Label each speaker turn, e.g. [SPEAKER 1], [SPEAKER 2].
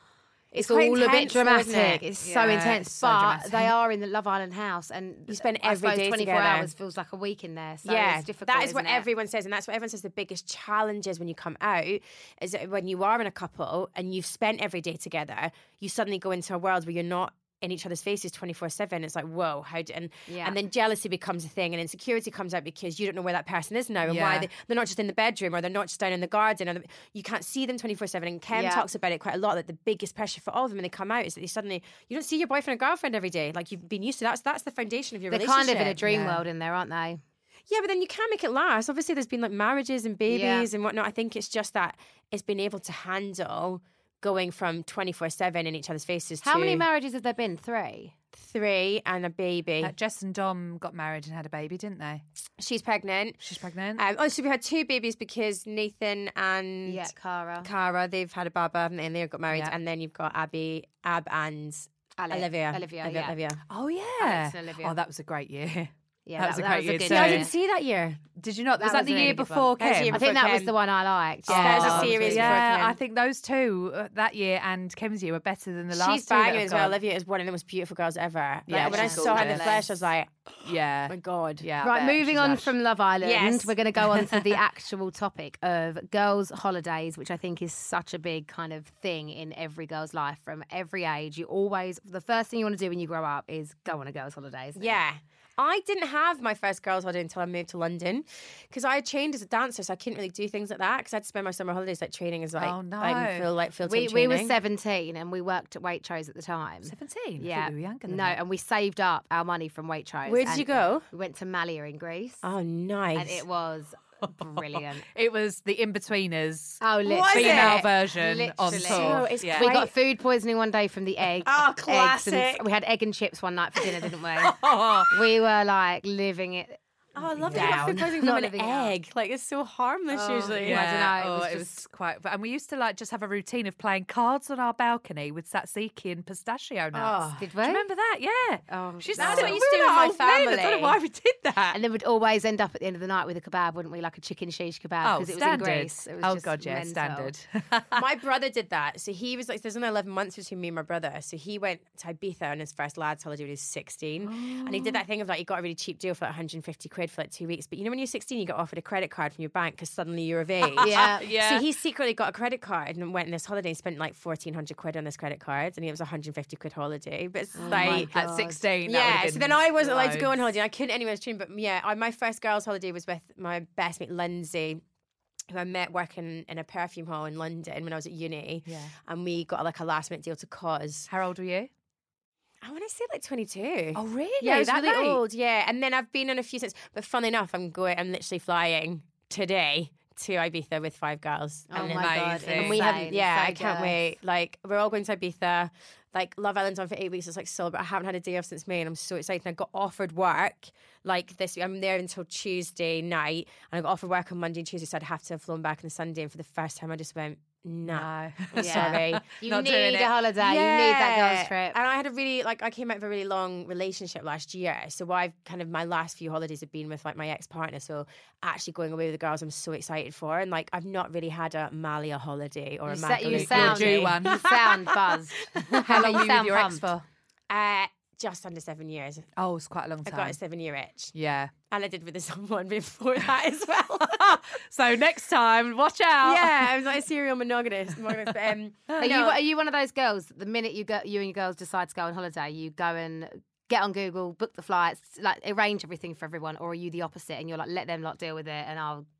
[SPEAKER 1] It's, all
[SPEAKER 2] quite
[SPEAKER 1] a bit
[SPEAKER 2] intense though, isn't
[SPEAKER 1] dramatic.
[SPEAKER 2] it?
[SPEAKER 1] It's so
[SPEAKER 3] Yeah,
[SPEAKER 1] intense,
[SPEAKER 3] it's so
[SPEAKER 1] but
[SPEAKER 3] dramatic.
[SPEAKER 1] they are in the Love Island house, and
[SPEAKER 2] You spend
[SPEAKER 1] I
[SPEAKER 2] every
[SPEAKER 1] suppose
[SPEAKER 2] day
[SPEAKER 1] 24
[SPEAKER 2] together.
[SPEAKER 1] hours feels like a week in there. So
[SPEAKER 2] yeah,
[SPEAKER 1] it's difficult.
[SPEAKER 2] that is what
[SPEAKER 1] isn't it?
[SPEAKER 2] everyone says, and that's what everyone says. The biggest challenge is when you come out is that when you are in a couple and you've spent every day together, you suddenly go into a world where you're not in each other's faces twenty four seven. It's like whoa, how do, and
[SPEAKER 1] Yeah.
[SPEAKER 2] and then jealousy becomes a thing, and insecurity comes out because you don't know where that person is now and why
[SPEAKER 3] Yeah.
[SPEAKER 2] they, they're not just in the bedroom or they're not just down in the garden, or the- you can't see them twenty four seven. And Kem
[SPEAKER 1] Yeah.
[SPEAKER 2] talks about it quite a lot that the biggest pressure for all of them when they come out is that they suddenly you don't see your boyfriend or girlfriend every day like you've been used to. That's that's the foundation of your
[SPEAKER 1] They're
[SPEAKER 2] relationship.
[SPEAKER 1] kind of in a dream
[SPEAKER 3] Yeah.
[SPEAKER 1] world in there, aren't they?
[SPEAKER 2] Yeah, but then you can make it last. Obviously, there's been like marriages and babies
[SPEAKER 1] Yeah.
[SPEAKER 2] and whatnot. I think it's just that it's been able to handle going from 24 7 in each other's faces
[SPEAKER 1] How
[SPEAKER 2] to
[SPEAKER 1] many marriages have there been? Three.
[SPEAKER 2] three and a baby.
[SPEAKER 3] Like, Jess and Dom got married and had a baby, didn't they?
[SPEAKER 2] She's pregnant.
[SPEAKER 3] She's pregnant.
[SPEAKER 1] Uh,
[SPEAKER 2] Um, oh, so we had two babies because Nathan and
[SPEAKER 1] Yeah, Cara.
[SPEAKER 2] Cara, they've had a baba, haven't they? And they got married.
[SPEAKER 3] Yeah.
[SPEAKER 2] And then you've got Abby, Ab, and
[SPEAKER 1] Ale-
[SPEAKER 2] Olivia.
[SPEAKER 1] Olivia,
[SPEAKER 2] Olivia.
[SPEAKER 1] yeah.
[SPEAKER 2] Olivia.
[SPEAKER 3] oh yeah,
[SPEAKER 1] Alex and Olivia.
[SPEAKER 3] oh that was a great year.
[SPEAKER 1] Yeah,
[SPEAKER 3] That was a great year
[SPEAKER 1] good
[SPEAKER 3] too.
[SPEAKER 2] Yeah,
[SPEAKER 3] Yeah.
[SPEAKER 2] I didn't see that year.
[SPEAKER 3] Did you not?
[SPEAKER 1] That
[SPEAKER 3] was that
[SPEAKER 1] was
[SPEAKER 3] the
[SPEAKER 1] a
[SPEAKER 3] year
[SPEAKER 1] really good
[SPEAKER 3] before
[SPEAKER 1] one.
[SPEAKER 2] That was the
[SPEAKER 3] Kim?
[SPEAKER 2] year
[SPEAKER 1] I
[SPEAKER 2] before
[SPEAKER 1] think that was
[SPEAKER 2] Ken.
[SPEAKER 1] the one I liked.
[SPEAKER 2] Yeah, that was a
[SPEAKER 1] that was
[SPEAKER 2] series
[SPEAKER 1] really
[SPEAKER 2] before
[SPEAKER 1] good.
[SPEAKER 3] Yeah,
[SPEAKER 2] Ken.
[SPEAKER 3] I think those two uh, that year and Kim's year were better than the last.
[SPEAKER 2] She's
[SPEAKER 3] two that
[SPEAKER 2] banging
[SPEAKER 3] have
[SPEAKER 2] as well.
[SPEAKER 3] gone.
[SPEAKER 2] Olivia is one of the most beautiful girls ever. Like,
[SPEAKER 3] Yeah,
[SPEAKER 2] when I
[SPEAKER 1] she's
[SPEAKER 2] saw her in the
[SPEAKER 1] gorgeous.
[SPEAKER 2] flesh, I was like, oh
[SPEAKER 3] Yeah,
[SPEAKER 2] my God.
[SPEAKER 3] yeah. I
[SPEAKER 1] Right,
[SPEAKER 3] bet
[SPEAKER 1] moving
[SPEAKER 3] she's
[SPEAKER 1] on
[SPEAKER 3] ash.
[SPEAKER 1] from Love Island,
[SPEAKER 2] Yes.
[SPEAKER 1] we're going to go on to the actual topic of girls' holidays, which I think is such a big kind of thing in every girl's life from every age. You always, the first thing you want to do when you grow up is go on a girls' holidays.
[SPEAKER 2] Yeah. I didn't have my first girls' holiday until I moved to London because I had trained as a dancer, so I couldn't really do things like that because I'd spend my summer holidays like training as like
[SPEAKER 3] Oh, no.
[SPEAKER 2] like feel like field
[SPEAKER 1] We,
[SPEAKER 2] time
[SPEAKER 1] we were
[SPEAKER 2] training.
[SPEAKER 1] 17 and we worked at Waitrose at the time.
[SPEAKER 3] seventeen. I
[SPEAKER 1] Yeah.
[SPEAKER 3] thought you were younger than
[SPEAKER 1] no,
[SPEAKER 3] that.
[SPEAKER 1] and we saved up our money from Waitrose.
[SPEAKER 2] Where did
[SPEAKER 1] and
[SPEAKER 2] you go?
[SPEAKER 1] We went to Malia in Greece.
[SPEAKER 2] Oh, nice.
[SPEAKER 1] And it was brilliant.
[SPEAKER 3] It was the in betweeners.
[SPEAKER 1] Oh, literally.
[SPEAKER 3] female version on
[SPEAKER 1] Literally.
[SPEAKER 3] tour.
[SPEAKER 2] So it's
[SPEAKER 3] yeah.
[SPEAKER 1] We got food poisoning one day from the egg.
[SPEAKER 3] Ah,
[SPEAKER 2] Oh,
[SPEAKER 1] eggs and f-
[SPEAKER 2] classic.
[SPEAKER 1] we had egg and chips one night for dinner, didn't we? we were like living it.
[SPEAKER 2] Oh, I love
[SPEAKER 1] down.
[SPEAKER 2] it. You're proposing
[SPEAKER 1] Not
[SPEAKER 2] from an
[SPEAKER 1] living it up.
[SPEAKER 2] egg. Like it's so harmless
[SPEAKER 1] Oh,
[SPEAKER 2] usually.
[SPEAKER 1] yeah. I dunno, it
[SPEAKER 3] oh,
[SPEAKER 1] was
[SPEAKER 3] it was quite. But, and we used to like just have a routine of playing cards on our balcony with tzatziki and pistachio nuts.
[SPEAKER 2] Oh.
[SPEAKER 1] Did
[SPEAKER 3] Do
[SPEAKER 1] we?
[SPEAKER 3] you remember that? Yeah.
[SPEAKER 1] Oh,
[SPEAKER 3] She's
[SPEAKER 1] no. That's
[SPEAKER 3] that's what
[SPEAKER 1] what
[SPEAKER 3] you
[SPEAKER 1] we
[SPEAKER 3] do
[SPEAKER 1] were
[SPEAKER 3] with my
[SPEAKER 1] old
[SPEAKER 3] family.
[SPEAKER 1] men, I
[SPEAKER 3] I don't know why we did that.
[SPEAKER 1] And then we'd always end up at the end of the night with a kebab, wouldn't we? Like a chicken shish kebab because it
[SPEAKER 3] Oh,
[SPEAKER 1] was in
[SPEAKER 3] standard.
[SPEAKER 1] Greece. It was
[SPEAKER 3] oh
[SPEAKER 1] just
[SPEAKER 3] god, yeah,
[SPEAKER 1] mental.
[SPEAKER 3] standard.
[SPEAKER 2] my brother did that. So he was like, there's only 11 months between me and my brother. So he went to Ibiza on his first lads holiday when he was 16. And he did
[SPEAKER 1] Oh.
[SPEAKER 2] that thing of like, he got a really cheap deal for like 150 quid for like two weeks. But you know, when you're 16, you get offered a credit card from your bank because suddenly you're of age.
[SPEAKER 1] Yeah.
[SPEAKER 3] yeah.
[SPEAKER 2] So he secretly got a credit card and went on this holiday and spent like 1400 quid on this credit card. And it was a 150 quid holiday. But it's like,
[SPEAKER 3] At sixteen, Oh that
[SPEAKER 2] yeah,
[SPEAKER 3] would've
[SPEAKER 2] so
[SPEAKER 3] been
[SPEAKER 2] then I wasn't allowed to go on
[SPEAKER 3] loads.
[SPEAKER 2] holiday. I couldn't anywhere stream, but yeah, I, my first girls' holiday was with my best mate Lindsay, who I met working in a perfume hall in London when I was at uni.
[SPEAKER 3] Yeah.
[SPEAKER 2] And we got like a last minute deal to cause.
[SPEAKER 3] How old were you?
[SPEAKER 2] I want to say like 22.
[SPEAKER 3] Oh really?
[SPEAKER 2] yeah, I was
[SPEAKER 3] that
[SPEAKER 2] really
[SPEAKER 3] late?
[SPEAKER 2] old. Yeah, and then I've been on a few since. But fun enough, I'm going. I'm literally flying today to Ibiza with five girls.
[SPEAKER 1] Oh
[SPEAKER 2] and then-
[SPEAKER 1] my god.
[SPEAKER 3] Amazing. And
[SPEAKER 2] and we
[SPEAKER 1] insane,
[SPEAKER 2] haven't, yeah,
[SPEAKER 1] so
[SPEAKER 2] I can't
[SPEAKER 1] jealous.
[SPEAKER 2] wait. Like, we're all going to Ibiza. Like, Love Island's on for eight weeks. It's like so, but I haven't had a day off since May, and I'm so excited. And I got offered work like this. I'm there until Tuesday night, and I got offered work on Monday and Tuesday, so I'd have to have flown back on the Sunday. And for the first time, I just went, nah.
[SPEAKER 3] No.
[SPEAKER 1] Yeah.
[SPEAKER 2] Sorry.
[SPEAKER 1] You
[SPEAKER 3] Not
[SPEAKER 1] need
[SPEAKER 3] doing it.
[SPEAKER 1] a holiday. You need that
[SPEAKER 2] Yeah.
[SPEAKER 1] girls trip.
[SPEAKER 2] And I had a really like I came out of a really long relationship last year. So I've kind of my last few holidays have been with like my ex partner. So actually going away with the girls I'm so excited for. And like I've not really had a Malia holiday or
[SPEAKER 1] You,
[SPEAKER 2] a
[SPEAKER 1] sa-
[SPEAKER 2] Magdalena
[SPEAKER 1] you
[SPEAKER 3] You'll
[SPEAKER 1] sound
[SPEAKER 3] do one.
[SPEAKER 1] You sound buzzed.
[SPEAKER 3] How long
[SPEAKER 1] You
[SPEAKER 3] were you with
[SPEAKER 1] sound
[SPEAKER 3] your ex
[SPEAKER 1] pumped.
[SPEAKER 3] for?
[SPEAKER 2] Uh, just under seven years.
[SPEAKER 3] Oh, it's quite a long
[SPEAKER 2] I
[SPEAKER 3] time.
[SPEAKER 2] got a seven year itch.
[SPEAKER 3] yeah.
[SPEAKER 2] And I did with someone before that as well.
[SPEAKER 3] So next time, watch out.
[SPEAKER 2] yeah, I was like a serial monogamous. monogamous but, um,
[SPEAKER 1] Are you
[SPEAKER 2] no.
[SPEAKER 1] are you one of those girls? that The minute you go, you and your girls decide to go on holiday, you go and get on Google, book the flights, like arrange everything for everyone, or are you the opposite and you're like, let them lot deal with it, and I'll